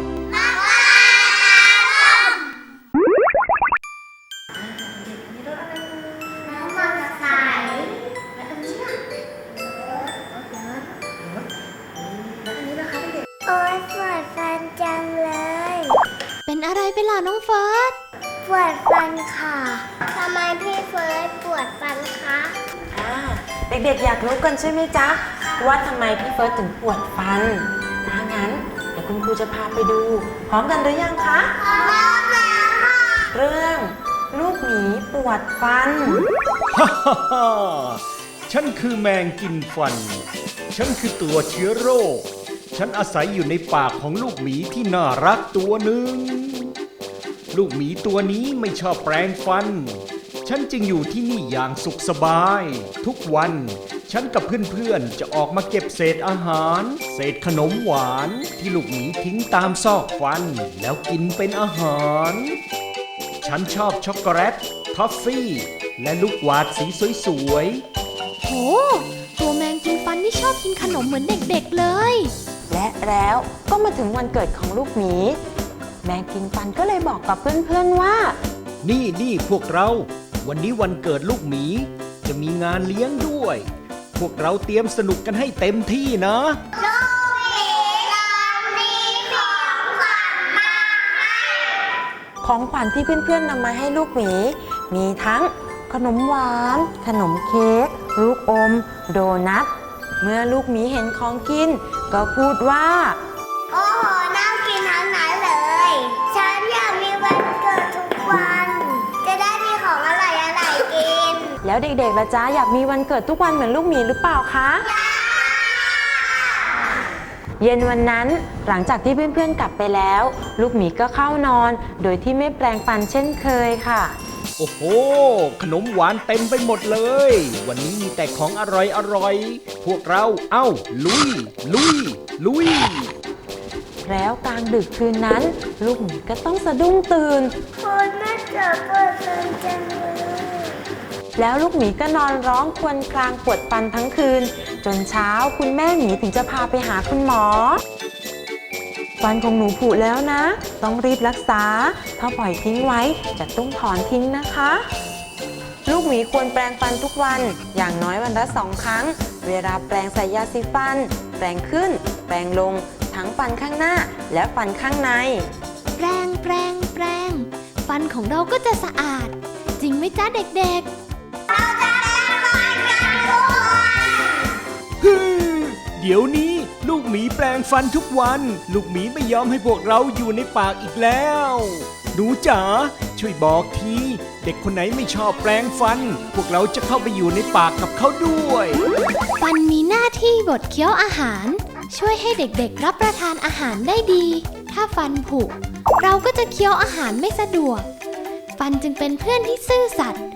โอ๊ยปวดฟันจังเลยเป็นอะไรไปล่ะน้องเฟิร์สปวดฟันค่ะทำไมพี่เฟิร์สปวดฟันคะอ่าเด็กๆอยากรู้กันใช่ไหมจ๊ะ ว่าทำไมพี่เฟิร์สถึงปวดฟันถ้างั้นเดี๋ยวคุณครูจะพาไปดู พร้อมกันหรือยังคะ พร้อมแล้วค่ะเรื่องลูกหมีปวดฟัน ฮ่าฮ่าฮ่าฉันคือแมงกินฟัน ฉันคือตัวเชื้อโรค ฉันอาศัยอยู่ในปากของลูกหมีที่น่ารักตัวหนึ่ง ลูกหมีตัวนี้ไม่ชอบแปรงฟัน ฉันจึงอยู่ที่นี่อย่างสุขสบาย ทุกวัน ฉันกับเพื่อนๆ จะออกมาเก็บเศษอาหาร เศษขนมหวานที่ลูกหมีทิ้งตามซอกฟัน แล้วกินเป็นอาหาร ฉันชอบช็อกโกแลตทอฟฟี่ และลูกกวาดสีสวยๆโหตัวแมงกินฟันนี่ชอบกินขนมเหมือนเด็กๆเลย และแล้ว ก็มาถึงวันเกิดของลูกหมี แมงกินฟันก็เลยบอกกับเพื่อนๆว่าๆนี่นี่พวกเรา วันนี้วันเกิดลูกหมี จะมีงานเลี้ยงด้วย พวกเราเตรียมสนุกกันให้เต็มที่นะลูกหมีร้อนมีของขวัญมาให้ของขวัญที่เพื่อนๆนำมาให้ลูกหมี มีทั้งขนมหวาน ขนมเค้ก ลูกอม โดนัท เมื่อลูกหมีเห็นของกิน ก็พูดว่า โอ้โห น่ากินทั้งนั้นเลย ฉันอยากมีวันเกิดทุกวัน จะได้มีของอร่อยอร่อยๆกิน แล้วเด็กๆละจ๊ะอยากมีวันเกิดทุกวันเหมือนลูกหมีหรือเปล่าคะ เย็นวันนั้นหลังจากที่เพื่อนๆกลับไปแล้ว ลูกหมีก็เข้านอน โดยที่ไม่แปลงฟันเช่นเคยค่ะ โอ้โห ขนมหวานเต็มไปหมดเลย วันนี้มีแต่ของอร่อยอร่อยๆพวกเราเอ้า ลุย ลุย ลุย แล้วกลางดึกคืนนั้น ลูกหมีก็ต้องสะดุ้งตื่นคุณแม่จะปวดฟันจังเลยแล้วลูกหมีก็นอนร้องครวญครางปวดฟันทั้งคืน จนเช้าคุณแม่หมีถึงจะพาไปหาคุณหมอ ฟันของหนูผุแล้วนะ ต้องรีบรักษา ถ้าปล่อยทิ้งไว้จะต้องถอนทิ้งนะคะ ลูกหมีควรแปรงฟันทุกวัน อย่างน้อยวันละสองครั้ง เวลาแปรงใส่ยาสีฟัน แปรงขึ้น แปรงลง ทั้งฟันข้างหน้า และฟันข้างใน แปรงแปรงแปรงฟันของเราก็จะสะอาด จริงไหมจ๊ะเด็กฮึ่มเดี๋ยวนี้ ลูกหมีแปลงฟันทุกวัน ลูกหมีไม่ยอมให้พวกเราอยู่ในปากอีกแล้ว หนูจ๋าช่วยบอกที เด็กคนไหนไม่ชอบแปลงฟัน พวกเราจะเข้าไปอยู่ในปากกับเขาด้วย ฟันมีหน้าที่บดเคี้ยวอาหาร ช่วยให้เด็กๆรับประทานอาหารได้ดี ถ้าฟันผุ เราก็จะเคี้ยวอาหารไม่สะดวก ฟันจึงเป็นเพื่อนที่ซื่อสัตย์